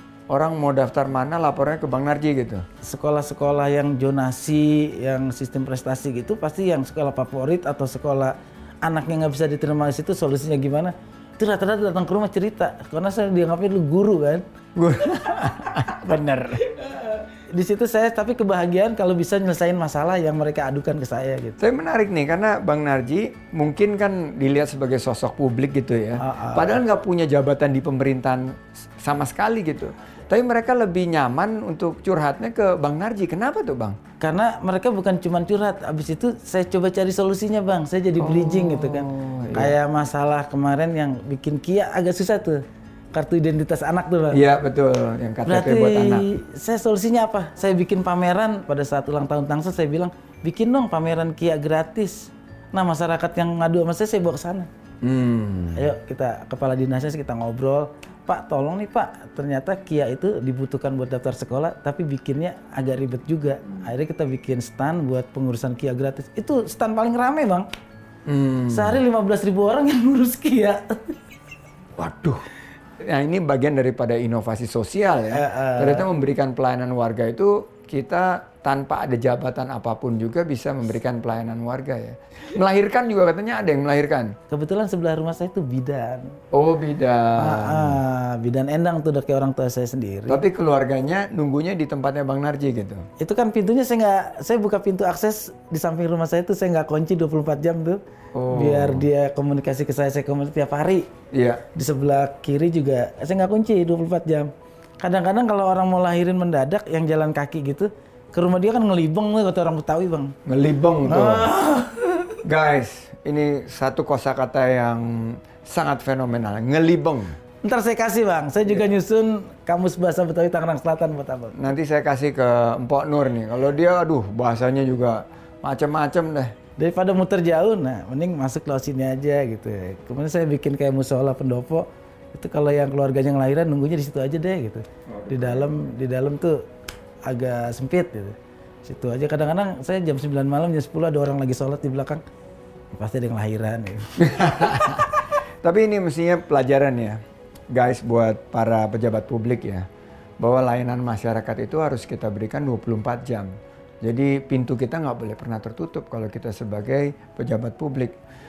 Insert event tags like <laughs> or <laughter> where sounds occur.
Orang mau daftar mana lapornya ke Bang Narji gitu. Sekolah-sekolah yang jonasi, yang sistem prestasi gitu pasti yang sekolah favorit atau sekolah anaknya nggak bisa diterima di situ solusinya gimana? Itu rata-rata datang ke rumah cerita karena saya dianggapnya dulu guru kan. Gue <laughs> bener. <laughs> di situ saya tapi kebahagiaan kalau bisa nyelesain masalah yang mereka adukan ke saya gitu. Tapi menarik nih karena Bang Narji mungkin kan dilihat sebagai sosok publik gitu ya. Padahal nggak punya jabatan di pemerintahan s- sama sekali gitu. Tapi mereka lebih nyaman untuk curhatnya ke Bang Narji. Kenapa tuh Bang? Karena mereka bukan cuma curhat, abis itu saya coba cari solusinya bang, saya jadi bridging gitu kan. Oh, iya. Kayak masalah kemarin yang bikin Kia agak susah tuh, kartu identitas anak tuh bang. Iya betul yang KTP Berarti buat anak. saya solusinya apa? Saya bikin pameran pada saat ulang tahun Tangsel saya bilang bikin dong pameran Kia gratis. Nah masyarakat yang ngadu sama saya saya bawa ke sana. Hmm. Ayo kita kepala dinasnya sih kita ngobrol. Pak tolong nih Pak, ternyata Kia itu dibutuhkan buat daftar sekolah, tapi bikinnya agak ribet juga. Akhirnya kita bikin stand buat pengurusan Kia gratis. Itu stand paling rame bang. Hmm. Sehari 15.000 ribu orang yang ngurus Kia. <laughs> Waduh. Nah ini bagian daripada inovasi sosial ya. Ternyata memberikan pelayanan warga itu kita tanpa ada jabatan apapun juga bisa memberikan pelayanan warga ya. Melahirkan juga katanya ada yang melahirkan. Kebetulan sebelah rumah saya itu bidan. Oh beda. Ah, bidan Endang tuh udah kayak orang tua saya sendiri. Tapi keluarganya nunggunya di tempatnya Bang Narji gitu. Itu kan pintunya saya nggak, saya buka pintu akses di samping rumah saya itu saya nggak kunci 24 jam tuh. Oh. Biar dia komunikasi ke saya, saya komunikasi tiap hari. Iya. di sebelah kiri juga saya nggak kunci 24 jam kadang-kadang kalau orang mau lahirin mendadak yang jalan kaki gitu ke rumah dia kan ngelibeng tuh kata orang Betawi bang Ngelibeng tuh. Guys, ini satu kosakata yang sangat fenomenal. Ngelibeng. ntar saya kasih bang saya juga nyusun kamus bahasa Betawi Tangerang Selatan buat abang Nanti saya kasih ke Mpok Nur nih. Kalau dia aduh bahasanya juga macam-macam deh. daripada muter jauh nah mending masuk laut sini aja gitu kemudian saya bikin kayak musola pendopo itu kalau yang keluarganya ngelahiran nunggunya di situ aja deh gitu di dalam di dalam tuh agak sempit gitu situ aja kadang-kadang saya jam 9 malam jam 10 ada orang lagi sholat di belakang Ya, pasti ada yang lahiran gitu. Tapi ini mestinya pelajaran ya, guys buat para pejabat publik ya, bahwa layanan masyarakat itu harus kita berikan 24 jam. Jadi pintu kita nggak boleh pernah tertutup kalau kita sebagai pejabat publik.